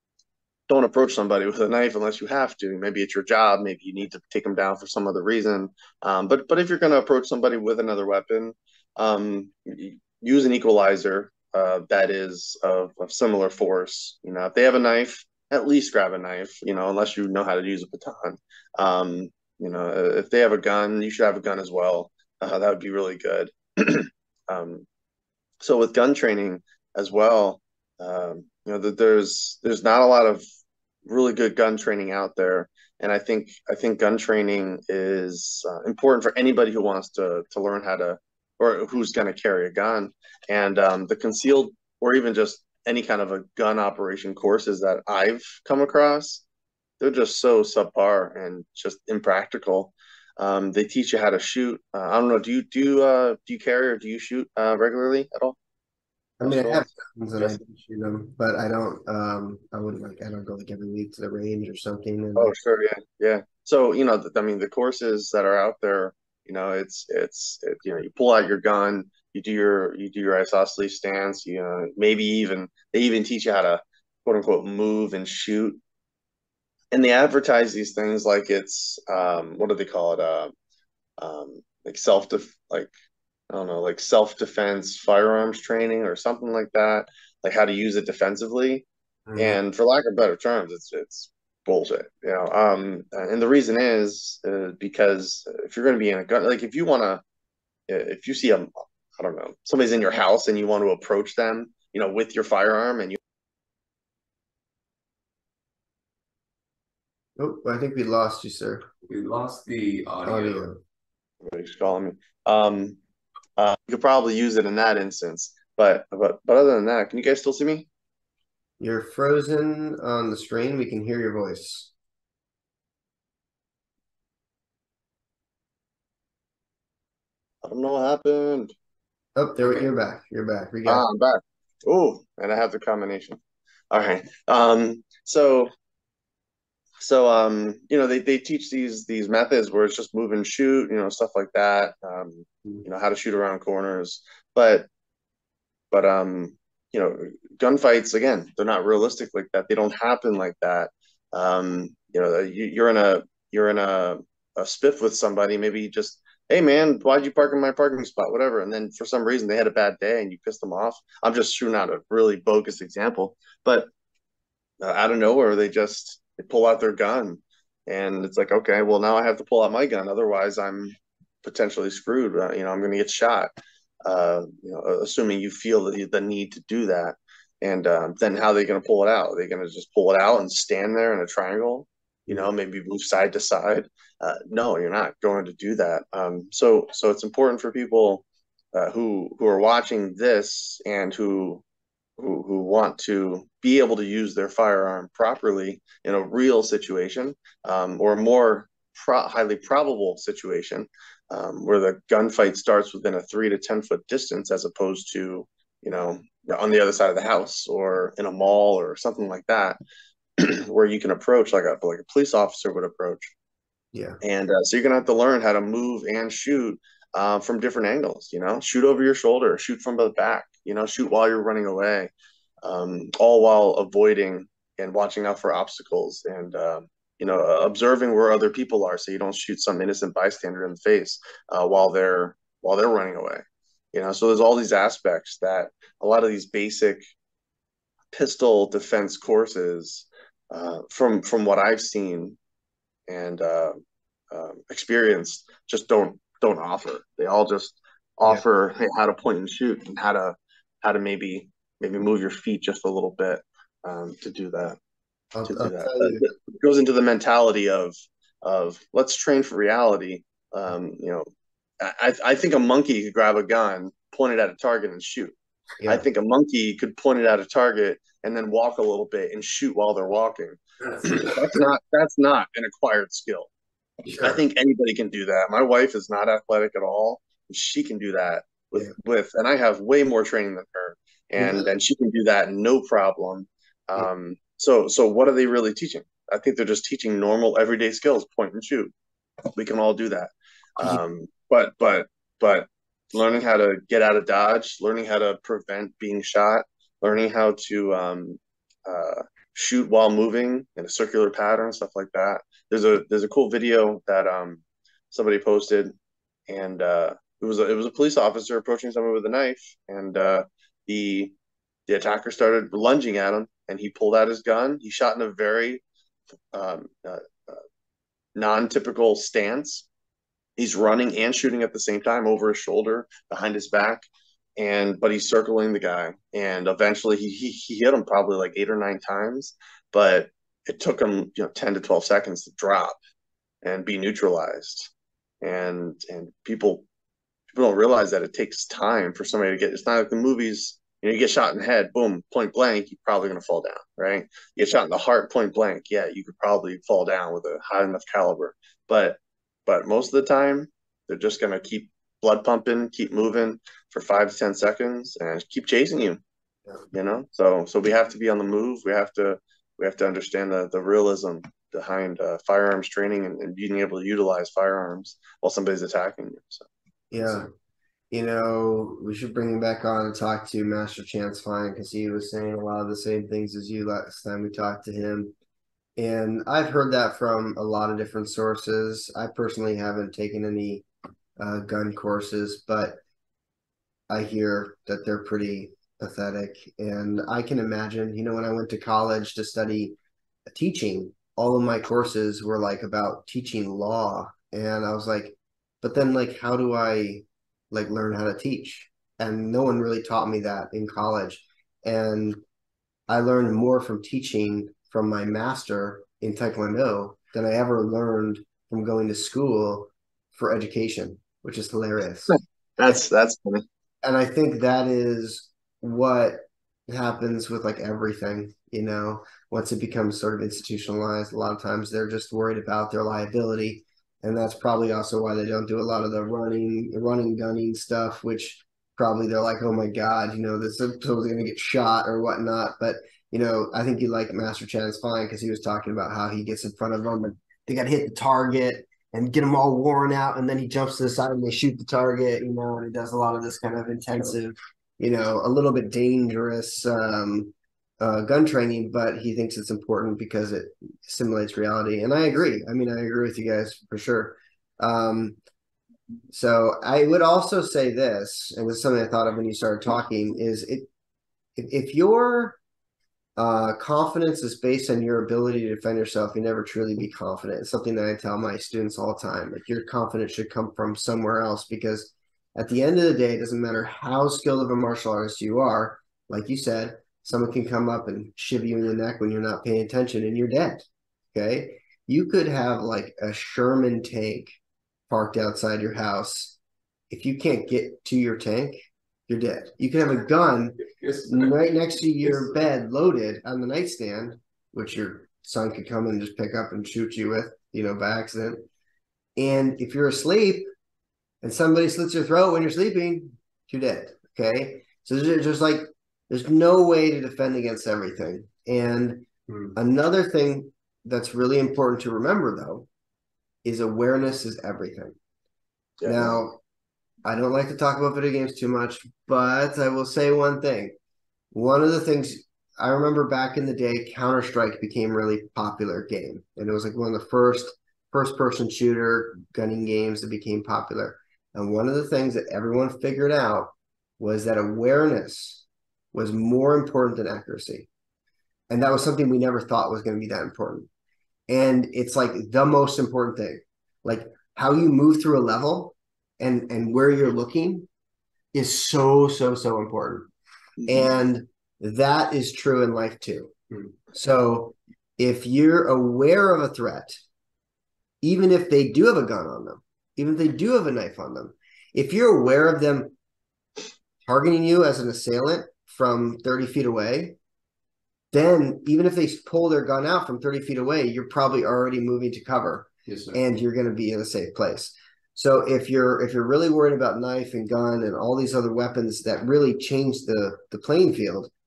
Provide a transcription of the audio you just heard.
don't approach somebody with a knife unless you have to. Maybe it's your job. Maybe you need to take them down for some other reason. Um, but but if you're going to approach somebody with another weapon, um, use an equalizer uh, that is of, of similar force. You know, if they have a knife, at least grab a knife. You know, unless you know how to use a baton. Um, you know, if they have a gun, you should have a gun as well. Uh, that would be really good. um, so with gun training as well, um, you know, that there's there's not a lot of really good gun training out there, and I think I think gun training is uh, important for anybody who wants to to learn how to or who's going to carry a gun. And um, the concealed or even just any kind of a gun operation courses that I've come across, they're just so subpar and just impractical. Um, they teach you how to shoot. Uh, I don't know. Do you do you, uh, do you carry or do you shoot uh, regularly at all? I mean, I have guns and I do shoot them, but I don't. Um, I wouldn't like. I don't go like every week to the range or something. And... Oh, sure, yeah, yeah. So you know, I mean, the courses that are out there, you know, it's it's it, you know, you pull out your gun, you do your you do your isosceles stance. You know, maybe even they even teach you how to quote unquote move and shoot and they advertise these things like it's um, what do they call it? Uh, um, like self def like I don't know, like self defense firearms training or something like that, like how to use it defensively. Mm-hmm. And for lack of better terms, it's it's bullshit, you know. Um, and the reason is uh, because if you're going to be in a gun, like if you want to, if you see a, I don't know, somebody's in your house and you want to approach them, you know, with your firearm and you Oh, I think we lost you, sir. We lost the audio. audio. Everybody's calling me. Um, uh, you could probably use it in that instance. But but but other than that, can you guys still see me? You're frozen on the screen. We can hear your voice. I don't know what happened. Oh, there you're back. You're back. We got. Ah, I'm back. Oh, and I have the combination. All right. Um, so so um, you know, they, they teach these these methods where it's just move and shoot, you know, stuff like that. Um, you know, how to shoot around corners. But but um, you know, gunfights again, they're not realistic like that. They don't happen like that. Um, you know, you, you're in a you're in a a spiff with somebody, maybe just hey man, why'd you park in my parking spot? Whatever. And then for some reason they had a bad day and you pissed them off. I'm just shooting out a really bogus example, but uh, out of nowhere they just they pull out their gun, and it's like okay, well now I have to pull out my gun, otherwise I'm potentially screwed. Uh, you know, I'm going to get shot. Uh, you know, assuming you feel the, the need to do that, and um, then how are they going to pull it out? Are they going to just pull it out and stand there in a triangle? You know, maybe move side to side. Uh, no, you're not going to do that. Um, so, so it's important for people uh, who who are watching this and who who who want to be able to use their firearm properly in a real situation um, or a more pro- highly probable situation um, where the gunfight starts within a three to ten foot distance as opposed to you know on the other side of the house or in a mall or something like that where you can approach like a like a police officer would approach yeah. and uh, so you're gonna have to learn how to move and shoot uh, from different angles. You know, shoot over your shoulder, shoot from the back. You know, shoot while you're running away, um, all while avoiding and watching out for obstacles and um, you know observing where other people are, so you don't shoot some innocent bystander in the face uh, while they're while they're running away. You know, so there's all these aspects that a lot of these basic pistol defense courses, uh, from from what I've seen and uh, uh, experienced, just don't don't offer. They all just offer yeah. hey, how to point and shoot and how to how to maybe maybe move your feet just a little bit um, to do that. I'll, to do I'll that. It goes into the mentality of of let's train for reality. Um, you know, I, I think a monkey could grab a gun, point it at a target, and shoot. Yeah. I think a monkey could point it at a target and then walk a little bit and shoot while they're walking. that's not that's not an acquired skill. Sure. I think anybody can do that. My wife is not athletic at all. She can do that with yeah. with, and I have way more training than her, and mm-hmm. and she can do that no problem. Um, so so what are they really teaching? I think they're just teaching normal everyday skills, point and shoot. We can all do that. Um, but but but learning how to get out of dodge, learning how to prevent being shot, learning how to um, uh, shoot while moving in a circular pattern, stuff like that. There's a there's a cool video that um somebody posted, and uh, it was a, it was a police officer approaching someone with a knife, and uh, the the attacker started lunging at him, and he pulled out his gun. He shot in a very um, uh, uh non-typical stance. He's running and shooting at the same time over his shoulder, behind his back, and but he's circling the guy and eventually he, he, he hit him probably like eight or nine times but it took him you know 10 to 12 seconds to drop and be neutralized and and people people don't realize that it takes time for somebody to get it's not like the movies you know you get shot in the head boom point blank you're probably going to fall down right you get shot in the heart point blank yeah you could probably fall down with a high enough caliber but but most of the time they're just going to keep blood pumping, keep moving for five to ten seconds, and keep chasing you. You know, so so we have to be on the move. We have to we have to understand the the realism behind uh, firearms training and, and, being able to utilize firearms while somebody's attacking you. So yeah. You know, we should bring him back on and talk to Master Chance Fine because he was saying a lot of the same things as you last time we talked to him. And I've heard that from a lot of different sources. I personally haven't taken any uh, gun courses, but I hear that they're pretty pathetic. And I can imagine, you know, when I went to college to study teaching, all of my courses were like about teaching law. And I was like, but then like how do I like learn how to teach? And no one really taught me that in college. And I learned more from teaching from my master in Taekwondo than I ever learned from going to school for education which is hilarious. That's that's funny. And I think that is what happens with like everything, you know, once it becomes sort of institutionalized, a lot of times they're just worried about their liability. And that's probably also why they don't do a lot of the running, running, gunning stuff, which probably they're like, oh my God, you know, this is going to get shot or whatnot. But, you know, I think you like Master Chance Fine because he was talking about how he gets in front of them and they got to hit the target and get them all worn out. And then he jumps to the side and they shoot the target, you know, and he does a lot of this kind of intensive, you know, a little bit dangerous um, uh, gun training, but he thinks it's important because it simulates reality. And I agree. I mean, I agree with you guys for sure. Um, so I would also say this, and this is something I thought of when you started talking, is it if, if your uh, confidence is based on your ability to defend yourself, you never truly be confident. It's something that I tell my students all the time. Like your confidence should come from somewhere else because at the end of the day, it doesn't matter how skilled of a martial artist you are. Like you said, someone can come up and shiv you in the neck when you're not paying attention and you're dead. Okay. You could have like a Sherman tank parked outside your house. If you can't get to your tank, you're dead. You can have a gun right next to your bed loaded on the nightstand, which your son could come and just pick up and shoot you with, you know, by accident. And if you're asleep and somebody slits your throat when you're sleeping, you're dead. Okay. So there's just like, there's no way to defend against everything. And hmm. another thing that's really important to remember, though, is awareness is everything. Yeah. Now, I don't like to talk about video games too much, but I will say one thing. One of the things I remember back in the day, Counter Strike became really popular game, and it was like one of the first first person shooter gunning games that became popular. And one of the things that everyone figured out was that awareness was more important than accuracy. And that was something we never thought was going to be that important and it's like the most important thing like how you move through a level and and where you're looking is so so so important mm-hmm. and that is true in life too mm-hmm. so if you're aware of a threat even if they do have a gun on them even if they do have a knife on them if you're aware of them targeting you as an assailant from 30 feet away then even if they pull their gun out from 30 feet away, you're probably already moving to cover yes, and you're going to be in a safe place. So if you're if you're really worried about knife and gun and all these other weapons that really change the the playing field,